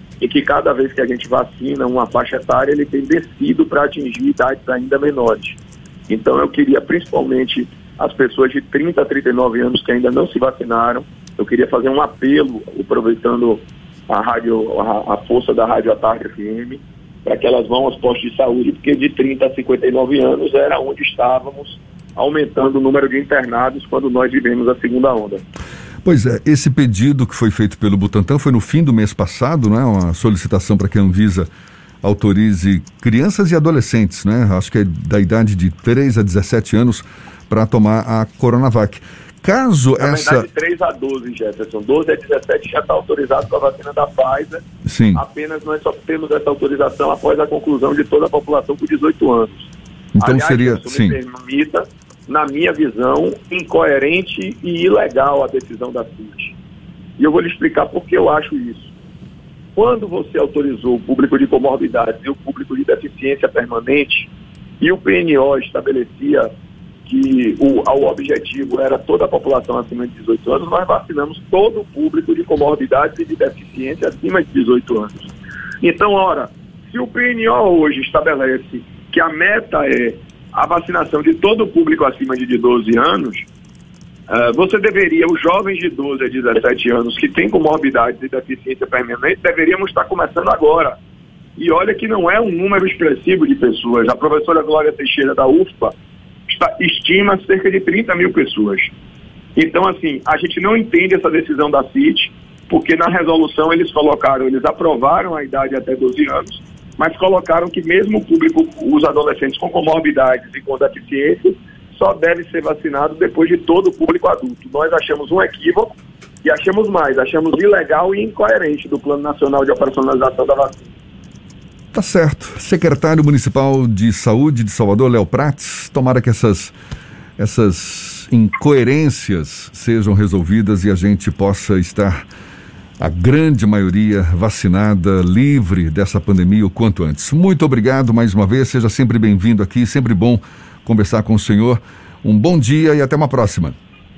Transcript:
e que cada vez que a gente vacina uma faixa etária, ele tem descido para atingir idades ainda menores. Então eu queria principalmente as pessoas de 30 a 39 anos que ainda não se vacinaram, eu queria fazer um apelo, aproveitando a rádio, a, a força da Rádio à Tarde FM, para que elas vão aos postos de saúde, porque de 30 a 59 anos era onde estávamos aumentando o número de internados quando nós vivemos a segunda onda. Pois é, esse pedido que foi feito pelo Butantan foi no fim do mês passado, não é? Uma solicitação para que a Anvisa autorize crianças e adolescentes, né? Acho que é da idade de 3 a 17 anos para tomar a Coronavac. Caso Na essa. Verdade, 3 a 12, Jefferson. 12 a 17 já está autorizado com a vacina da Pfizer. Sim. Apenas nós só temos essa autorização após a conclusão de toda a população com 18 anos. Então Aliás, seria. Sim. Me permita, na minha visão, incoerente e ilegal a decisão da CIT. E eu vou lhe explicar por que eu acho isso. Quando você autorizou o público de comorbidades e o público de deficiência permanente, e o PNO estabelecia que o, o objetivo era toda a população acima de 18 anos, nós vacinamos todo o público de comorbidades e de deficiência acima de 18 anos. Então, ora, se o PNO hoje estabelece que a meta é a vacinação de todo o público acima de 12 anos, uh, você deveria, os jovens de 12 a 17 anos que têm comorbidades e deficiência permanente, deveríamos estar começando agora. E olha que não é um número expressivo de pessoas. A professora Glória Teixeira da UFPA estima cerca de 30 mil pessoas. Então, assim, a gente não entende essa decisão da CIT, porque na resolução eles colocaram, eles aprovaram a idade até 12 anos, mas colocaram que mesmo o público, os adolescentes com comorbidades e com deficiência, só deve ser vacinado depois de todo o público adulto. Nós achamos um equívoco e achamos mais, achamos ilegal e incoerente do Plano Nacional de Operacionalização da Vacina. Tá certo. Secretário Municipal de Saúde de Salvador, Léo Prates, tomara que essas, essas incoerências sejam resolvidas e a gente possa estar a grande maioria vacinada, livre dessa pandemia o quanto antes. Muito obrigado mais uma vez, seja sempre bem-vindo aqui, sempre bom conversar com o senhor. Um bom dia e até uma próxima.